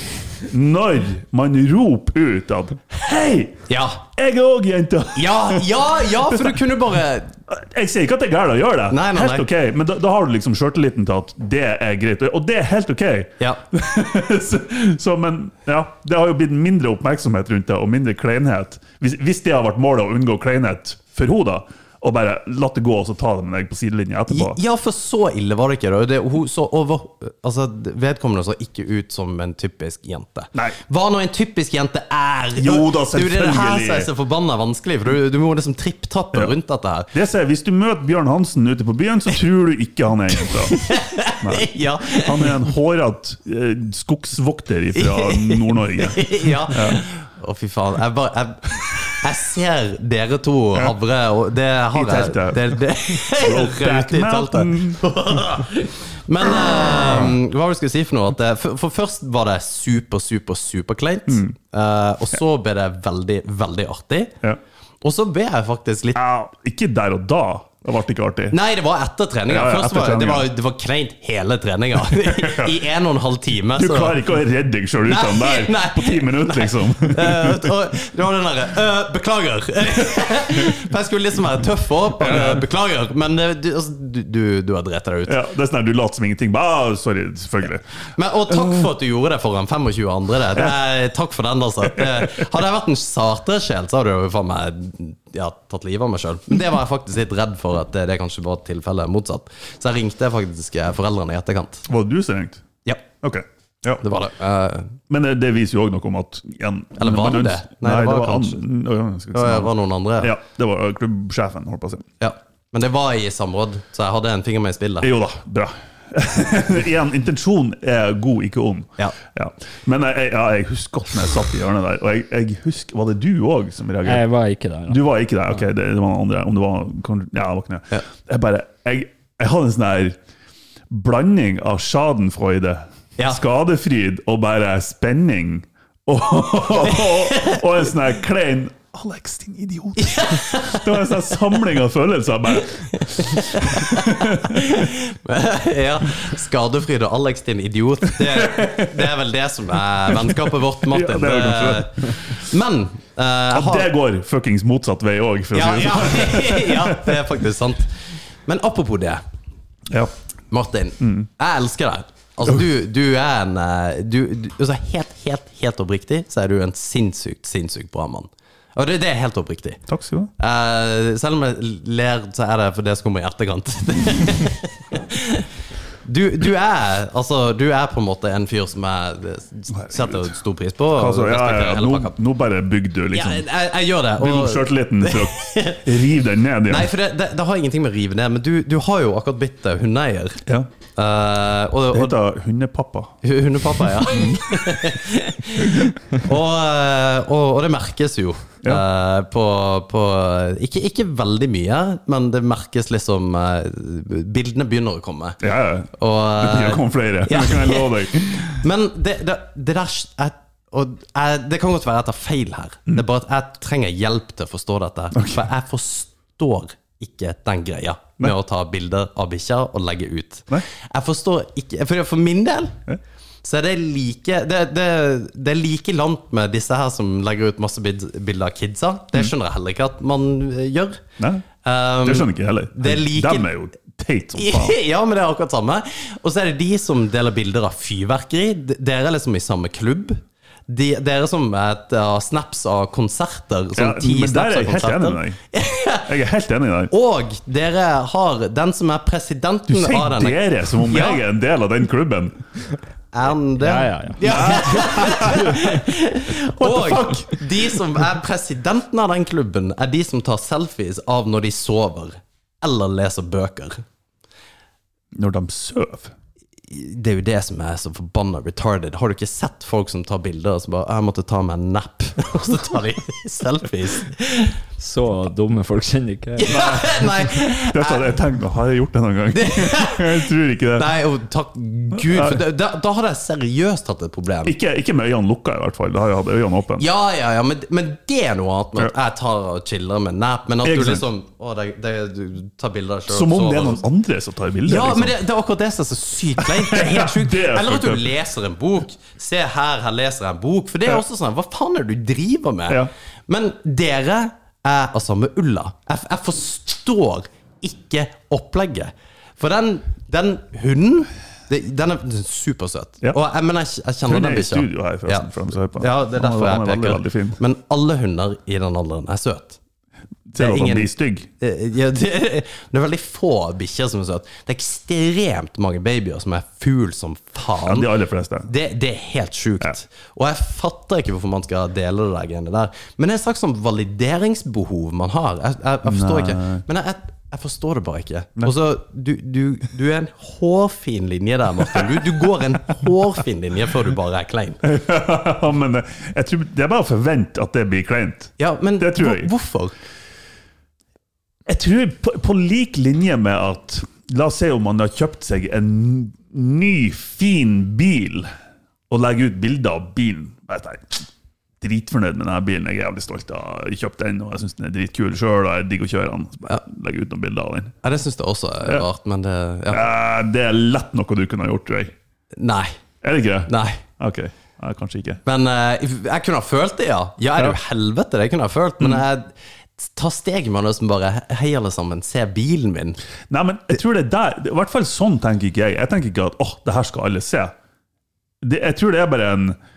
når man roper ut at Hei, Ja. jeg er òg jente! ja, ja, ja, for du kunne bare Jeg sier ikke at det er galt å gjøre det, Nei, nei, helt nei. ok, men da, da har du liksom sjøltilliten til at det er greit, og det er helt ok. Ja. så, så, men ja, det har jo blitt mindre oppmerksomhet rundt det, og mindre kleinhet. Hvis, hvis det har vært målet å unngå kleinhet for henne, da, og bare latt det gå, og så ta det med deg på sidelinja etterpå. Ja, for så ille var det ikke. da. Det, hun så over, altså, vedkommende så ikke ut som en typisk jente. Nei. Hva nå en typisk jente er! Jo da, Det er jo det her selvfølgelig. som er så forbanna vanskelig, for du, du må liksom tripptrappe Ja. rundt dette her. Det sier, jeg, Hvis du møter Bjørn Hansen ute på byen, så tror du ikke han er en jente. Ja. Han er en hårete eh, skogsvokter fra Nord-Norge. ja. Å, fy faen. Jeg bare jeg, jeg ser dere to havre, og det har I jeg. teltet. Det, det, Brokeback Raute i teltet. Men eh, hva var det jeg skulle si for noe? At det, for, for først var det super, super, super kleint. Eh, og så ble det veldig, veldig artig. Mm. Ja. Og så ble jeg faktisk litt Ja, ikke der og da, Det ble ikke artig. Nei, det var etter treninga. Ja, ja, Først etter var det, treninga. var, det var kleint hele treninga. I en og en halv time. Du så- klarer ikke å redde deg sjøl ut av den Nei, der nei, på ti minutter, liksom. Eh, og det var den derre eh, 'Beklager'. For jeg skulle liksom være tøff og opp. eh, 'Beklager', men eh, du, altså, du, du, du har drept deg ut. Ja, det er sånn her, Du later som ingenting. Bah, sorry, selvfølgelig. Men, og takk for at du gjorde det foran 25 andre. Det, det, er- takk for den, altså. Det, hadde jeg vært en sartere sjel, så hadde jeg jo faen meg ja, tatt livet av meg sjøl. Men det var jeg faktisk litt redd for at det, det kanskje var tilfellet motsatt. Så jeg ringte faktisk eh, foreldrene i etterkant. Var det du som ringte? Ja, Ok. Ja. det var det. Eh, Men det, det viser jo òg noe om at igjen, Eller var man det øns- det? Nei, det var kanskje- an- Å, ja, skal det vi si. var noen andre. ja, det var eh, klubbsjefen, holdt på å si. Ja. Men det var i samråd, så jeg hadde en finger med i spillet. Jo da, bra. Igjen, intensjon er god, ikke ond. Ja. Men jeg, jeg- ja, jeg husker godt når jeg satt i hjørnet der, og jeg, jeg husker Var det du òg som reagerte? Jeg var ikke der. Du Da. var ikke der? Ok, det, det var noen andre. Om det var kan- Ja, det var Ja. ikke det. Jeg bare Jeg, jeg hadde en sånn her blanding av schadenfreude, Ja. skadefryd og bare spenning. Og, og, og en sånn her klein Alex, din idiot! Det var en sånn her samling av følelser. Bare, ja. Skadefryd og Alex, din idiot. Det, det er vel det som er vennskapet vårt, Martin. Ja, det er Men eh, jeg ja, har- det går fuckings motsatt vei òg, for å ja, si det ja, sånn. ja, det er faktisk sant. Men apropos det, Ja. Martin. Mm. Jeg elsker deg. Altså, du, du er en eh, du, du, altså, Helt, helt, helt oppriktig så er du en sinnssykt, sinnssykt bra mann. Og det, det er helt oppriktig. Takk skal du ha. Eh, selv om jeg ler, så er det for det som kommer i etterkant. Du, du er altså Du er på en måte en fyr som jeg setter stor pris på. Og Altså, ja, ja, respekterer ja, hele nå, pakka. nå bare bygger du ja, liksom jeg, jeg gjør det. Bygger opp Og, sjøltilliten for å rive den nei, ned igjen. for det, det, det har ingenting med å rive ned, men du, du har jo akkurat blitt eh, hundeeier. Ja. Eh, og, Det og heter hundepappa. Hu- Hundepappa, ja. og, eh, og, og det merkes jo. eh, på, på ikke, ikke veldig mye, men det merkes liksom eh, Bildene begynner å komme. Ja, ja. Og, Det kommer flere, Eh, Ja. det kan jeg love deg. men det, det, det der jeg, og jeg, Det kan godt være at jeg tar feil her. Mm. Det er bare at jeg trenger hjelp til å forstå dette. For jeg forstår ikke den greia med å ta bilder av bikkja og legge ut. Nei. Jeg forstår ikke For, for min del så er det like det, det, det er like langt med disse her som legger ut masse bid- bilder av kidsa. Det skjønner jeg heller ikke at man eh, gjør. Mm. Nei, Um, det skjønner jeg ikke heller. det er like- Dem er jo teit som faen. ja, men det er akkurat samme. Og så er det de som deler bilder av fyrverkeri. D- Dere er liksom i samme klubb. De, dere som eh, tar snaps av konserter. Ja, Sånn ti men der snaps av er jeg helt enig konserter. med deg. Jeg er helt enig med deg. Og dere har den som er Du presidenten av sier denne dere som om Ja. jeg er en del av den klubben. Er han det? Ja, ja, ja. Og de som er presidenten av den klubben, er de som tar selfies av når de sover. Eller leser bøker. Når de sover. Det er jo det som er så forbanna retarded. Har du ikke sett folk som tar bilder og så bare 'Jeg måtte ta meg en napp', og så tar de selfies? Så dumme folk kjenner ikke jeg. Nei, Dette hadde sånn jeg tenkt, har jeg gjort det noen gang? Jeg tror ikke det. nei og takk gud, for det, da, da hadde jeg seriøst hatt et problem. Ikke, ikke med øynene lukka, i hvert fall. Da har jeg hatt øynene åpne. Ja, ja, ja, men, men det er noe annet. Men at jeg tar og chiller med napp, men at du Ikke sant. liksom å, det, det, Du tar bilder av deg selv Som om og det er sover. noen andre som tar bilder. Ja, men liksom. det, det er akkurat det som er så sykt kleint. Det er helt sjukt. det er Eller at du fucked up. leser en bok. Se her, her leser jeg en bok. For det er også sånn Hva faen er det du driver med? Ja. Men dere er av samme ulla. Jeg, jeg forstår ikke opplegget. For den, den hunden det, Den er supersøt. Ja. Og jeg, men jeg, jeg kjenner Hun den er i bikkja. studio her, forresten, for dem som hører på. Ja, det er Han er- derfor han jeg er veldig, peker. veldig fin. Men alle hunder i den alderen er søte. Ser du at ingen- han blir stygg? Eh, Ja, det, det er veldig få bikkjer som er søte. Det er ekstremt mange babyer som er fugl som Ja, faen. de aller fleste. det, det er helt sjukt. Og jeg fatter ikke hvorfor man skal dele det der greiene der. Men det er et slags sånn valideringsbehov man har. Jeg, jeg, jeg forstår ikke. Men jeg, jeg, jeg forstår det bare ikke. Og så, du, du, du er en hårfin linje der, Martin. Du, du går en hårfin linje før du bare er klein. Ja, men eh, jeg tror det er bare å forvente at det blir kleint. Ja, men Det tror jeg. hvor- hvorfor? Jeg tror på, på lik linje med at La oss si om man har kjøpt seg en ny, fin bil og legger ut bilder av bilen. Vet jeg, dritfornøyd med denne bilen. Jeg er jævlig stolt av Jeg kjøpte den, og jeg syns den er dritkul sjøl, og jeg digger å kjøre den. Så bare Legger ut noen bilder av den. Ja, det syns jeg også er rart, men det ja. Eh, Det er lett noe du kunne ha gjort, tror jeg. Nei. Er det ikke det? Nei. Ok, Nei, kanskje ikke. Men eh, jeg kunne ha følt det, ja. Ja, Mm. er det jo helvete, det kunne jeg ha følt. Men jeg tar steget med nesten bare Hei, alle sammen, se bilen min. Nei, men jeg tror det er der I hvert fall sånn tenker ikke jeg. Jeg tenker ikke at åh, det her skal alle se. Det, jeg tror det er bare en